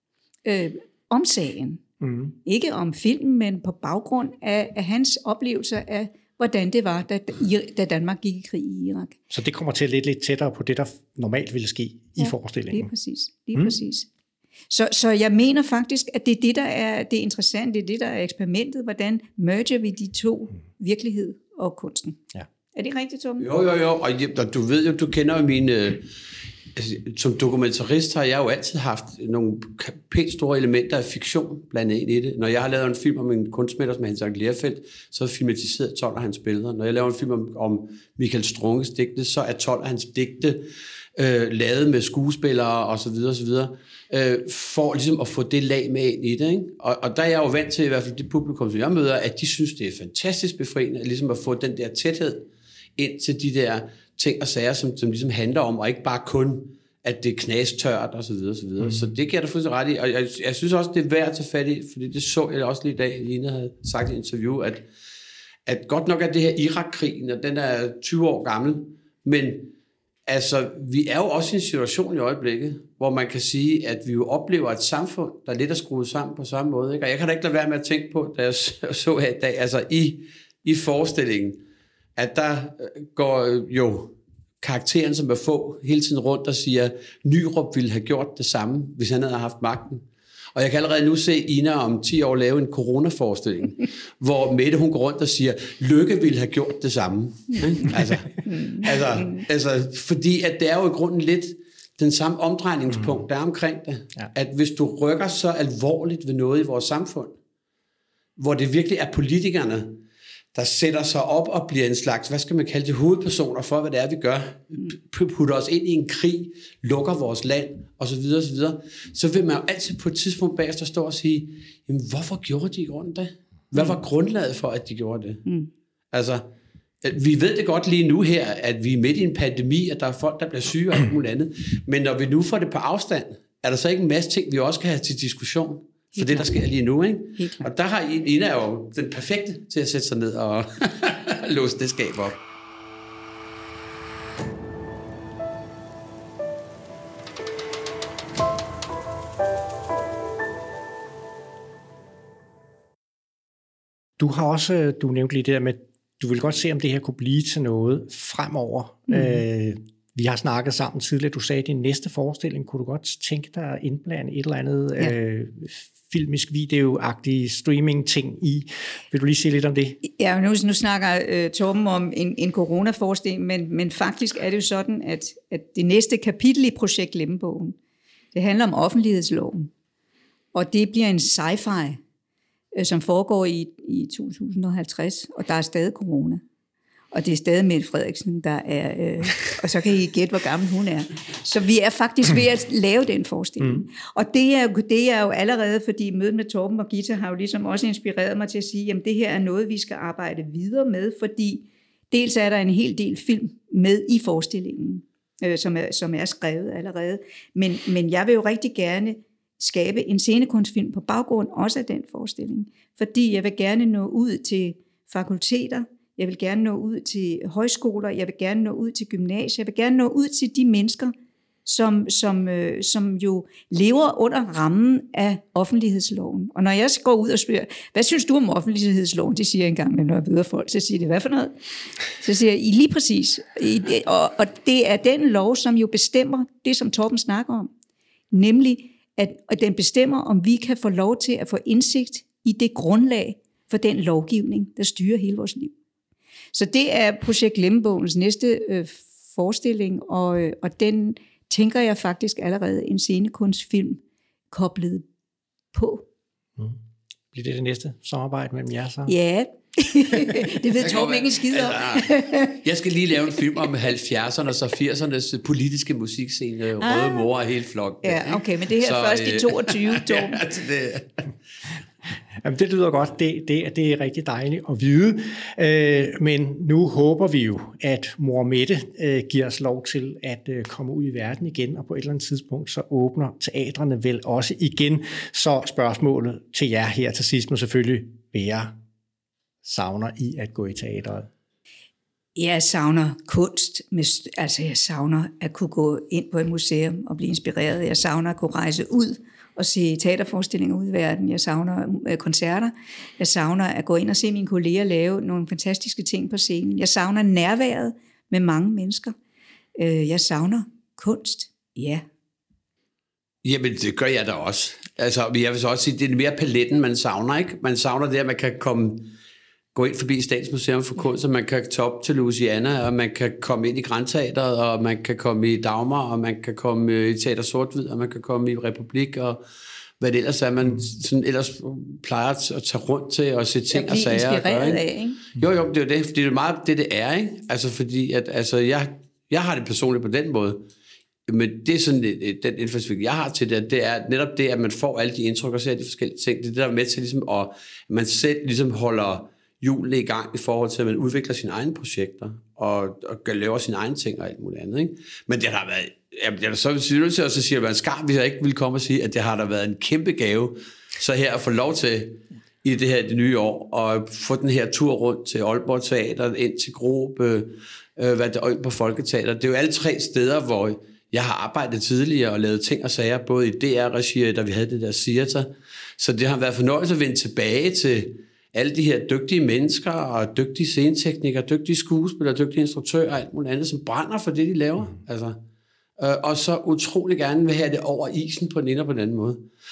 øh, om sagen. Mm. Ikke om filmen, men på baggrund af, af hans oplevelser af, hvordan det var, da, da Danmark gik i krig i Irak. Så det kommer til at lidt, lidt tættere på det, der normalt ville ske ja, i forestillingen? lige præcis. Lige mm. præcis. Så, så jeg mener faktisk, at det er det, der er det interessante, det er det, der er eksperimentet. Hvordan merger vi de to, virkelighed og kunsten? Ja. Er det rigtigt, Tom? Jo, jo, jo. Og du ved jo, du kender jo mine altså, som dokumentarist har jeg jo altid haft nogle pænt store elementer af fiktion blandet ind i det. Når jeg har lavet en film om en kunstmætter som Hans Lerfeldt, så er filmatiseret 12 af hans billeder. Når jeg laver en film om, om Michael Strunges digte, så er 12 af hans digte øh, lavet med skuespillere og så videre, og så videre øh, for ligesom at få det lag med ind i det. Ikke? Og, og der er jeg jo vant til, i hvert fald det publikum, som jeg møder, at de synes, det er fantastisk befriende, ligesom at få den der tæthed ind til de der ting og sager, som, som ligesom handler om, og ikke bare kun, at det er knastørt og så videre, så videre. Mm. Så det giver jeg da fuldstændig ret i, og jeg, jeg synes også, det er værd at tage fat i, fordi det så jeg også lige i dag, Lina havde sagt i et interview, at, at godt nok er det her Irak-krigen, og den er 20 år gammel, men altså, vi er jo også i en situation i øjeblikket, hvor man kan sige, at vi jo oplever et samfund, der lidt er skruet sammen på samme måde. Ikke? Og jeg kan da ikke lade være med at tænke på, da jeg så her i dag, altså i, i forestillingen, at der øh, går øh, jo karakteren, som er få, hele tiden rundt og siger, Nyrup ville have gjort det samme, hvis han havde haft magten. Og jeg kan allerede nu se Ina om 10 år lave en coronaforestilling, hvor Mette hun går rundt og siger, Lykke ville have gjort det samme. altså, altså, altså, fordi at det er jo i grunden lidt den samme omdrejningspunkt, der er omkring det. Ja. At hvis du rykker så alvorligt ved noget i vores samfund, hvor det virkelig er politikerne, der sætter sig op og bliver en slags, hvad skal man kalde det, hovedpersoner for, hvad det er, vi gør, putter os ind i en krig, lukker vores land, og så videre, og så så vil man jo altid på et tidspunkt bagefter stå og sige, jamen hvorfor gjorde de i grunden det? Hvad var grundlaget for, at de gjorde det? Mm. Altså, vi ved det godt lige nu her, at vi er midt i en pandemi, at der er folk, der bliver syge og alt muligt andet, men når vi nu får det på afstand, er der så ikke en masse ting, vi også kan have til diskussion? For det, der sker lige nu. Ikke? Og der har Ina jo den perfekte til at sætte sig ned og låse det skab op. Du har også, du nævnte lige det der med, du vil godt se, om det her kunne blive til noget fremover. Mm. Øh, vi har snakket sammen tidligere, du sagde, at din næste forestilling, kunne du godt tænke dig at indblande et eller andet ja. øh, filmisk, videoagtig streaming-ting i. Vil du lige sige lidt om det? Ja, nu, nu snakker uh, Torben om en, en coronaforestilling, men, men faktisk er det jo sådan, at, at det næste kapitel i projekt Lemmebogen, det handler om offentlighedsloven. Og det bliver en sci-fi, uh, som foregår i, i 2050, og der er stadig corona. Og det er stadig Mette Frederiksen, der er... Øh, og så kan I gætte, hvor gammel hun er. Så vi er faktisk ved at lave den forestilling. Mm. Og det er, det er jo allerede, fordi mødet med Torben og Gita har jo ligesom også inspireret mig til at sige, at det her er noget, vi skal arbejde videre med, fordi dels er der en hel del film med i forestillingen, øh, som, er, som er skrevet allerede. Men, men jeg vil jo rigtig gerne skabe en scenekunstfilm på baggrund også af den forestilling. Fordi jeg vil gerne nå ud til fakulteter, jeg vil gerne nå ud til højskoler, jeg vil gerne nå ud til gymnasier, jeg vil gerne nå ud til de mennesker, som, som, øh, som jo lever under rammen af offentlighedsloven. Og når jeg går ud og spørger, hvad synes du om offentlighedsloven? Det siger jeg engang, når jeg møder folk, så siger det, hvad for noget? Så siger jeg, I lige præcis. I, og, og det er den lov, som jo bestemmer det, som Torben snakker om. Nemlig, at, at den bestemmer, om vi kan få lov til at få indsigt i det grundlag for den lovgivning, der styrer hele vores liv. Så det er Projekt Lemmebogens næste øh, forestilling, og, øh, og den tænker jeg faktisk allerede en scenekunstfilm koblet på. Mm. Bliver det det næste samarbejde mellem jer så? Ja, det ved Torben ikke skid om. Altså, jeg skal lige lave en film om 70'ernes og 80'ernes politiske musikscene, ah. Røde Mor og hele flokken. Ja, okay, men det her så, først øh, i 22, Torben. ja, det, Jamen, det lyder godt. Det, det, det er rigtig dejligt at vide. Øh, men nu håber vi jo, at mor Mette øh, giver os lov til at øh, komme ud i verden igen, og på et eller andet tidspunkt så åbner teatrene vel også igen. Så spørgsmålet til jer her til sidst må selvfølgelig være, savner i at gå i teateret? Jeg savner kunst, altså jeg savner at kunne gå ind på et museum og blive inspireret. Jeg savner at kunne rejse ud og se teaterforestillinger ud i verden. Jeg savner øh, koncerter. Jeg savner at gå ind og se mine kolleger lave nogle fantastiske ting på scenen. Jeg savner nærværet med mange mennesker. Øh, jeg savner kunst, ja. Jamen, det gør jeg da også. Altså, jeg vil så også sige, det er mere paletten, man savner, ikke? Man savner det, at man kan komme gå ind forbi Statsmuseum for Kunst, og man kan tage op til Louisiana, og man kan komme ind i Grandteateret, og man kan komme i Dagmar, og man kan komme øh, i Teater Sortvid, og man kan komme i Republik, og hvad det ellers er, man sådan ellers plejer at tage rundt til og se ting og sager. Jeg gøre, ikke? af, ikke? Jo, jo, det er det, fordi det er meget det, det er, ikke? Altså, fordi at, altså, jeg, jeg har det personligt på den måde, men det er sådan, den indfaldsvinkel, jeg har til det, det er netop det, at man får alle de indtryk og ser de forskellige ting. Det er det, der er med til ligesom, at man selv ligesom holder hjulene i gang i forhold til, at man udvikler sine egne projekter og, og laver sine egne ting og alt muligt andet. Ikke? Men det har været, jeg er så nødt til at sige, at man skar, hvis jeg ikke ville komme og sige, at det har der været en kæmpe gave, så her at få lov til i det her det nye år, og få den her tur rundt til Aalborg Teater, ind til Grobe, øh, hvad det, på Folketeater. Det er jo alle tre steder, hvor jeg har arbejdet tidligere og lavet ting og sager, både i DR-regi, da vi havde det der theater. Så det har været fornøjelse at vende tilbage til, alle de her dygtige mennesker, og dygtige sceneteknikere, dygtige skuespillere, dygtige instruktører og alt muligt andet, som brænder for det, de laver. Mm. Altså, øh, og så utrolig gerne vil have det over isen på den ene og på den anden måde.